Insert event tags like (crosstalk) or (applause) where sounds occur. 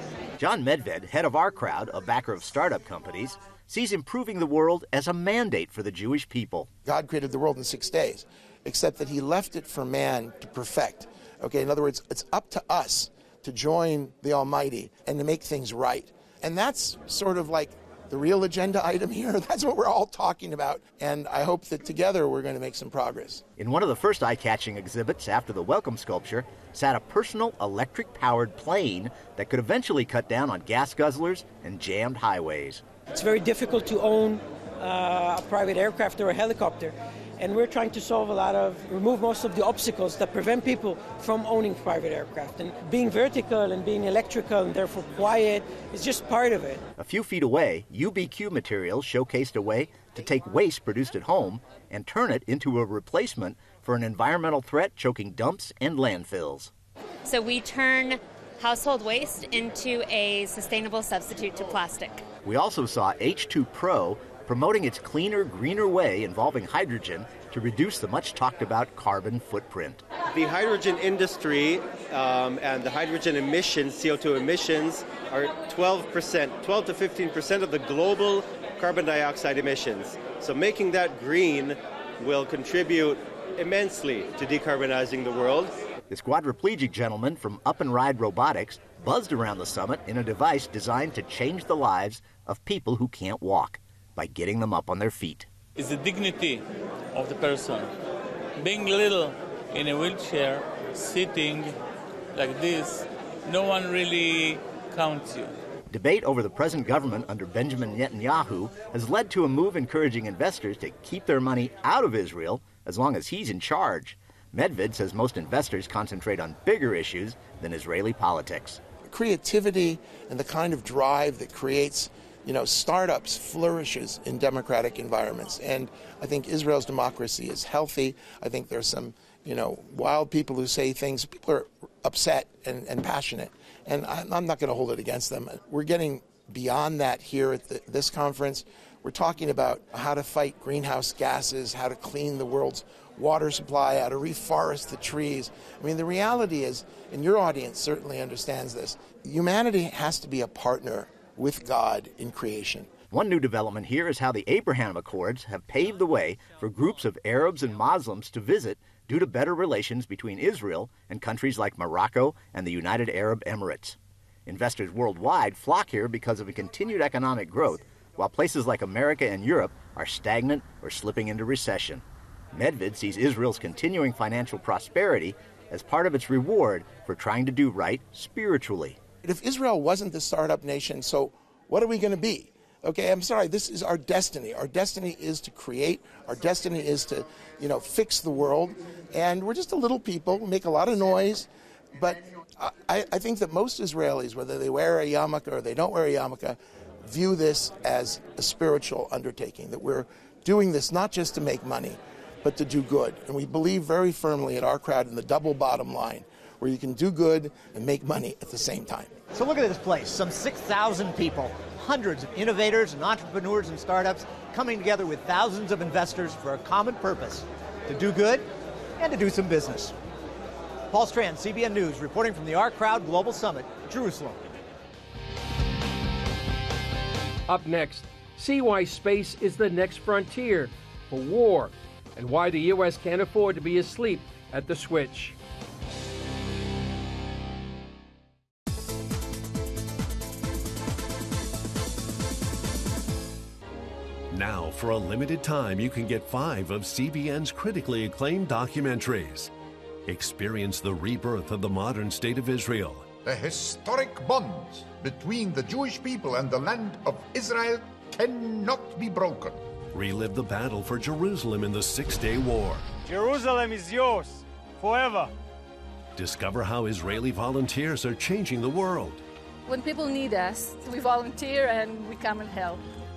John Medved, head of our crowd, a backer of startup companies, sees improving the world as a mandate for the Jewish people. God created the world in six days, except that he left it for man to perfect. Okay, in other words, it's up to us to join the Almighty and to make things right. And that's sort of like the real agenda item here. (laughs) That's what we're all talking about. And I hope that together we're going to make some progress. In one of the first eye catching exhibits after the welcome sculpture sat a personal electric powered plane that could eventually cut down on gas guzzlers and jammed highways. It's very difficult to own uh, a private aircraft or a helicopter and we're trying to solve a lot of remove most of the obstacles that prevent people from owning private aircraft and being vertical and being electrical and therefore quiet is just part of it. A few feet away ubq materials showcased a way to take waste produced at home and turn it into a replacement for an environmental threat choking dumps and landfills. So we turn household waste into a sustainable substitute to plastic. We also saw h2 pro promoting its cleaner, greener way involving hydrogen to reduce the much talked about carbon footprint. The hydrogen industry um, and the hydrogen emissions, CO2 emissions, are 12%, 12 to 15% of the global carbon dioxide emissions. So making that green will contribute immensely to decarbonizing the world. This quadriplegic gentleman from UpnRide Robotics buzzed around the summit in a device designed to change the lives of people who can't walk by getting them up on their feet. It's the dignity of the person. Being little in a wheelchair, sitting like this, no one really counts you. Debate over the present government under Benjamin Netanyahu has led to a move encouraging investors to keep their money out of Israel as long as he's in charge. Medved says most investors concentrate on bigger issues than Israeli politics. Creativity and the kind of drive that creates you know, startups flourishes in democratic environments. And I think Israel's democracy is healthy. I think there's some, you know, wild people who say things. People are upset and, and passionate. And I'm not going to hold it against them. We're getting beyond that here at the, this conference. We're talking about how to fight greenhouse gases, how to clean the world's water supply, how to reforest the trees. I mean, the reality is, and your audience certainly understands this, humanity has to be a partner with God in creation. One new development here is how the Abraham Accords have paved the way for groups of Arabs and Muslims to visit due to better relations between Israel and countries like Morocco and the United Arab Emirates. Investors worldwide flock here because of a continued economic growth, while places like America and Europe are stagnant or slipping into recession. Medved sees Israel's continuing financial prosperity as part of its reward for trying to do right spiritually. If Israel wasn't the startup nation, so what are we going to be? Okay, I'm sorry. This is our destiny. Our destiny is to create. Our destiny is to, you know, fix the world. And we're just a little people, make a lot of noise. But I, I think that most Israelis, whether they wear a yarmulke or they don't wear a yarmulke, view this as a spiritual undertaking. That we're doing this not just to make money, but to do good. And we believe very firmly at our crowd in the double bottom line, where you can do good and make money at the same time. So look at this place some 6,000 people, hundreds of innovators and entrepreneurs and startups coming together with thousands of investors for a common purpose to do good and to do some business. Paul Strand, CBN News, reporting from the Our Crowd Global Summit, Jerusalem. Up next, see why space is the next frontier for war and why the U.S. can't afford to be asleep at the switch. For a limited time, you can get five of CBN's critically acclaimed documentaries. Experience the rebirth of the modern state of Israel. The historic bonds between the Jewish people and the land of Israel cannot be broken. Relive the battle for Jerusalem in the Six Day War. Jerusalem is yours forever. Discover how Israeli volunteers are changing the world. When people need us, we volunteer and we come and help.